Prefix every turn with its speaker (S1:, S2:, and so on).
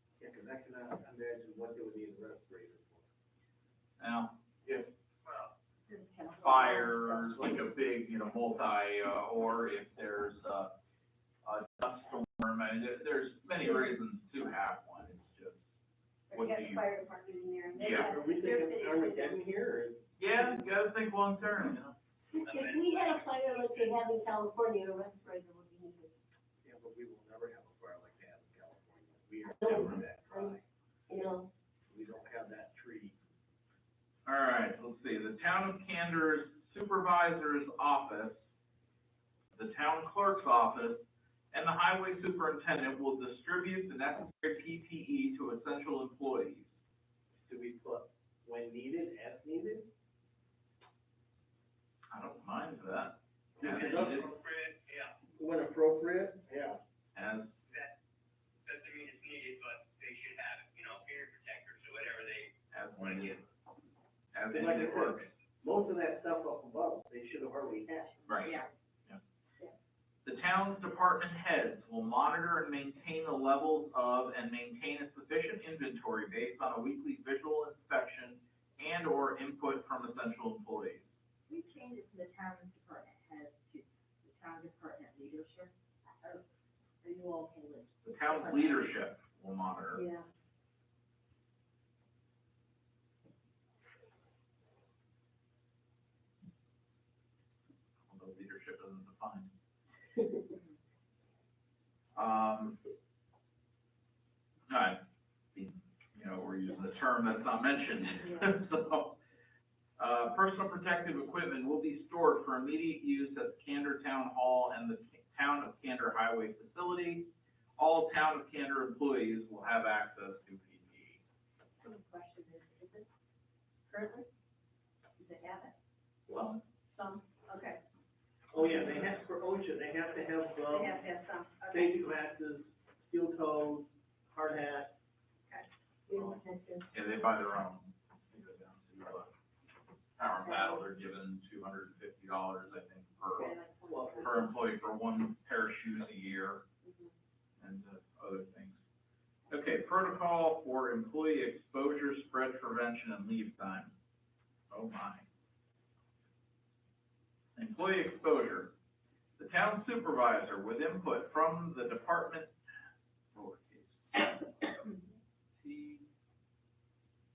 S1: because I cannot imagine what they would need a respirator for.
S2: Now, if
S3: Respirators.
S2: fire or like a big, you know, multi, uh, or if there's, uh, a dust storm, and there- there's many reasons to have one. It's just,
S3: We
S2: what do
S3: got the
S2: you?
S3: fire department in there. and they
S2: Yeah.
S3: have-
S1: Are we
S3: they're
S1: thinking
S3: fitting with-
S1: Armageddon here,
S2: Yeah, you gotta think long term, you know?
S4: If we had a fire like they have in California, a respirator would be needed.
S1: or- yeah, but we will never have a fire like that in California. We are never that dry.
S4: You know,
S1: We don't have that tree.
S2: All right, let's see, the town of Candor's supervisor's office, the town clerk's office, and the highway superintendent will distribute the necessary PPE to essential employees.
S1: Do we put when needed, as needed?
S2: I don't mind that.
S1: Yeah,
S2: As
S1: it
S5: That's
S2: needed,
S1: does.
S5: appropriate, yeah,
S1: When appropriate? Yeah.
S2: as,
S5: doesn't mean it's needed, but they should have, you know, ear protectors or whatever they,
S2: as needed. As
S1: Like
S2: needed
S1: it
S2: works,
S1: Most of that stuff up above, they should have already had.
S2: right.
S3: Yeah.
S2: The town's department heads will monitor and maintain the levels of and maintain a sufficient inventory based on a weekly visual inspection and/or input from essential employees.
S3: We changed it to the town department head to the town department leadership. Are are you all okay with?
S2: The town's leadership will monitor.
S3: Yeah.
S2: although leadership isn't defined. Um, I, mean, you know, we're using a term that's not mentioned, so. Uh, personal protective equipment will be stored for immediate use at the Candor Town Hall and the Town of Candor Highway Facility. All Town of Candor employees will have access to E. PPE.
S3: So the question is, is it currently? Does it have it?
S2: Well.
S3: Some, okay.
S1: Oh, yeah, they have, for OSHA, they have to have,
S3: They
S1: um,
S3: have to have some, okay.
S1: safety glasses, steel toes, hard hat,
S4: we don't have to.
S2: Yeah, they buy their own. They go down to, uh, Power and Paddle, they're given two hundred and fifty dollars, I think, per
S3: Okay, like one
S1: Well,
S3: person.
S2: per employee for one pair of shoes a year and uh, other things. Okay, protocol for employee exposure, spread prevention, and leave time. Oh my. Employee exposure. The town supervisor with input from the department, lowercase. T.